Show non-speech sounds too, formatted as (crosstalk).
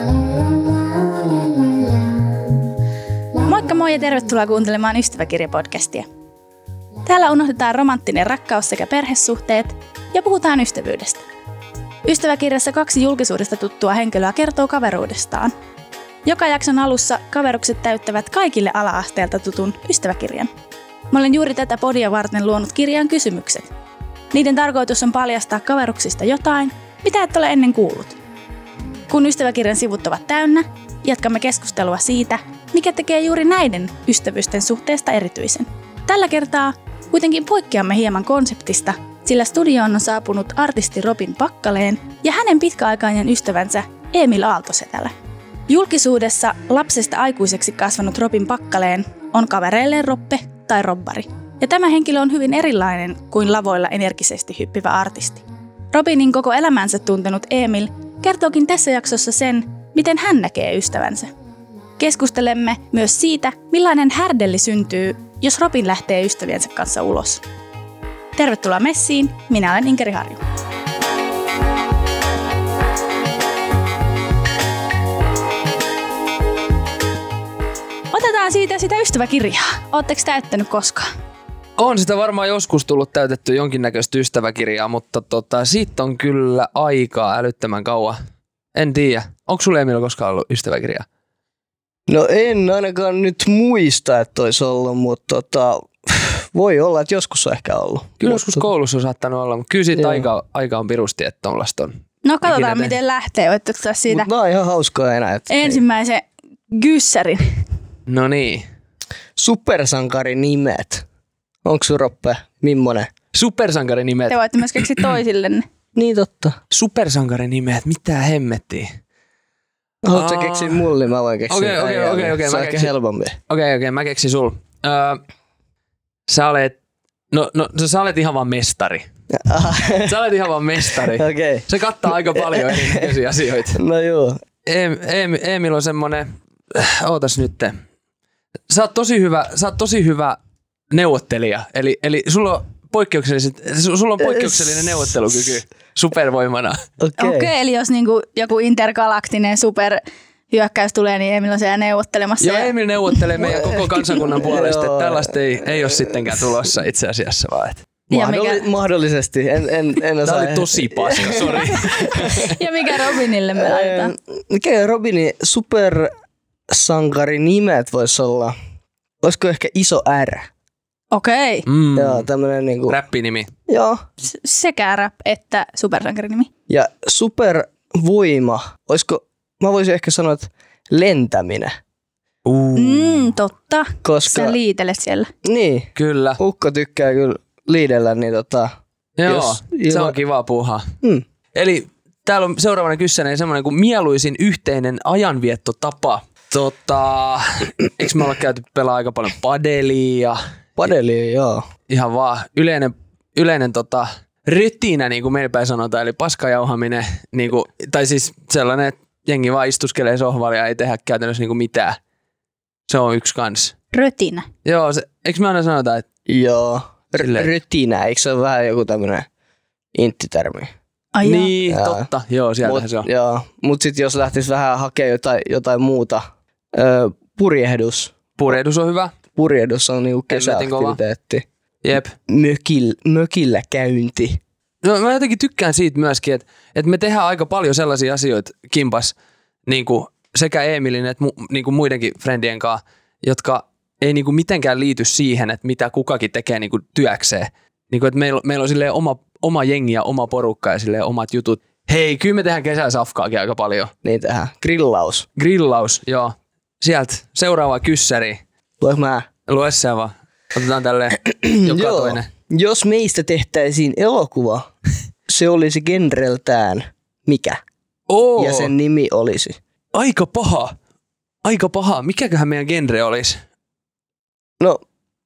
Moikka moi ja tervetuloa kuuntelemaan Ystäväkirjapodcastia. Täällä unohdetaan romanttinen rakkaus sekä perhesuhteet ja puhutaan ystävyydestä. Ystäväkirjassa kaksi julkisuudesta tuttua henkilöä kertoo kaveruudestaan. Joka jakson alussa kaverukset täyttävät kaikille ala-asteelta tutun ystäväkirjan. Mä olen juuri tätä podia varten luonut kirjaan kysymykset. Niiden tarkoitus on paljastaa kaveruksista jotain, mitä et ole ennen kuullut. Kun ystäväkirjan sivut ovat täynnä, jatkamme keskustelua siitä, mikä tekee juuri näiden ystävyysten suhteesta erityisen. Tällä kertaa kuitenkin poikkeamme hieman konseptista, sillä studioon on saapunut artisti Robin Pakkaleen ja hänen pitkäaikainen ystävänsä Emil Aaltosetälä. Julkisuudessa lapsesta aikuiseksi kasvanut Robin Pakkaleen on kavereilleen roppe tai robbari. Ja tämä henkilö on hyvin erilainen kuin lavoilla energisesti hyppivä artisti. Robinin koko elämänsä tuntenut Emil kertookin tässä jaksossa sen, miten hän näkee ystävänsä. Keskustelemme myös siitä, millainen härdelli syntyy, jos Robin lähtee ystäviensä kanssa ulos. Tervetuloa messiin, minä olen Inkeri Harju. Otetaan siitä sitä ystäväkirjaa. Ootteko täyttänyt koskaan? On sitä varmaan joskus tullut täytetty jonkinnäköistä ystäväkirjaa, mutta tota, siitä on kyllä aikaa älyttömän kauan. En tiedä. Onko sulla Emil koskaan ollut ystäväkirjaa? No en ainakaan nyt muista, että olisi ollut, mutta tota, (sighs) voi olla, että joskus on ehkä ollut. Kyllä Mut joskus tota- koulussa on saattanut olla, mutta kyllä siitä Joo. aika, aika on pirusti, että tuollaista on. No katsotaan, tehnyt. miten lähtee. Voitteko tulla siitä Mut nää on ihan hauskaa enää. Että ensimmäisen gyssärin. No niin. Supersankari nimet. Onko sun roppe? Mimmonen? Supersankarinimet. Te voitte myös keksiä toisillenne. Niin totta. Supersankarinimet, mitä hemmettiin? Haluatko sä Aa. keksiä mulle? Mä voin keksiä. Okei, okei, Ai, ai, okei, ai. okei, Se mä on ehkä keksin. helpompi. Okei, okei, mä keksin sul. Öö, sä olet, no, no sä- sä olet ihan vaan (laughs) mestari. Ah, Sä olet ihan vaan (laughs) mestari. Okei. Se kattaa aika paljon erinäköisiä asioita. No joo. Em, em, Emil on semmonen, äh, ootas nyt. Sä oot tosi hyvä, sä oot tosi hyvä neuvottelija. Eli, eli sulla on poikkeukselliset, su- sulla on poikkeuksellinen neuvottelukyky supervoimana. Okei. Okei, okay, eli jos niinku joku intergalaktinen superhyökkäys tulee, niin Emil on siellä neuvottelemassa. Ja Emil neuvottelee meidän koko kansakunnan puolesta, että tällaista ei, ei ole sittenkään tulossa itse asiassa vaan. et. ja, Mahdolli- mikä, Mahdollisesti. En, en, en osaa. Tää oli tosi paska, (laughs) sori. ja mikä Robinille me laitetaan. Ähm, Mikä Robinin supersankarin nimet voisi olla? Olisiko ehkä iso R? Okei, okay. Mm. Joo, tämmönen niinku... Räppinimi. Joo. sekä rap että supersankarinimi. Ja supervoima. Olisiko... Mä voisin ehkä sanoa, että lentäminen. Uh. Mm, totta. Koska... Sä liitelet siellä. niin. Kyllä. Ukko tykkää kyllä liidellä, niin tota... Joo, Jos se ilma- on kiva puuhaa. Mm. Eli täällä on seuraavana kyssäinen semmoinen kuin mieluisin yhteinen ajanviettotapa. Tota, eikö me olla käyty pelaa aika paljon padelia ja Padeli, joo. ihan vaan yleinen, yleinen tota, rytinä, niin kuin meillä päin sanotaan, eli paskajauhaminen, niin kuin, tai siis sellainen, että jengi vaan istuskelee sohvalla ja ei tehdä käytännössä niin kuin mitään. Se on yksi kans. Rötinä. Joo, se, eikö me aina sanota, että Joo. R- Silleen. rytinä, eikö se ole vähän joku tämmönen inttitermi? Ai joo. niin, Jaa. totta, joo, sieltähän Mut- se on. Joo, mutta sitten jos lähtisi vähän hakemaan jotain, jotain muuta, öö, purjehdus. Purehdus on hyvä, Purjehdus on niinku Hemmetin kova. kesäaktiviteetti. jep. Mökil, mökillä käynti. No, mä jotenkin tykkään siitä myöskin, että, että me tehdään aika paljon sellaisia asioita kimpas niin kuin sekä Emilin että mu, niin kuin muidenkin frendien kanssa, jotka ei niin kuin mitenkään liity siihen, että mitä kukakin tekee niin kuin työkseen. Niin kuin, että meillä, meillä on silleen oma, oma jengi ja oma porukka ja silleen omat jutut. Hei, kyllä me tehdään kesällä safkaakin aika paljon. Niin tähän. Grillaus. Grillaus, joo. Sieltä seuraava kyssäri. Voinko mä? Lue se vaan. Otetaan (clears throat) tälleen (clears throat) joka Joo. toinen. Jos meistä tehtäisiin elokuva, se olisi genreltään mikä? Oo, Ja sen nimi olisi. aika paha. Aika paha. Mikäköhän meidän genre olisi? No,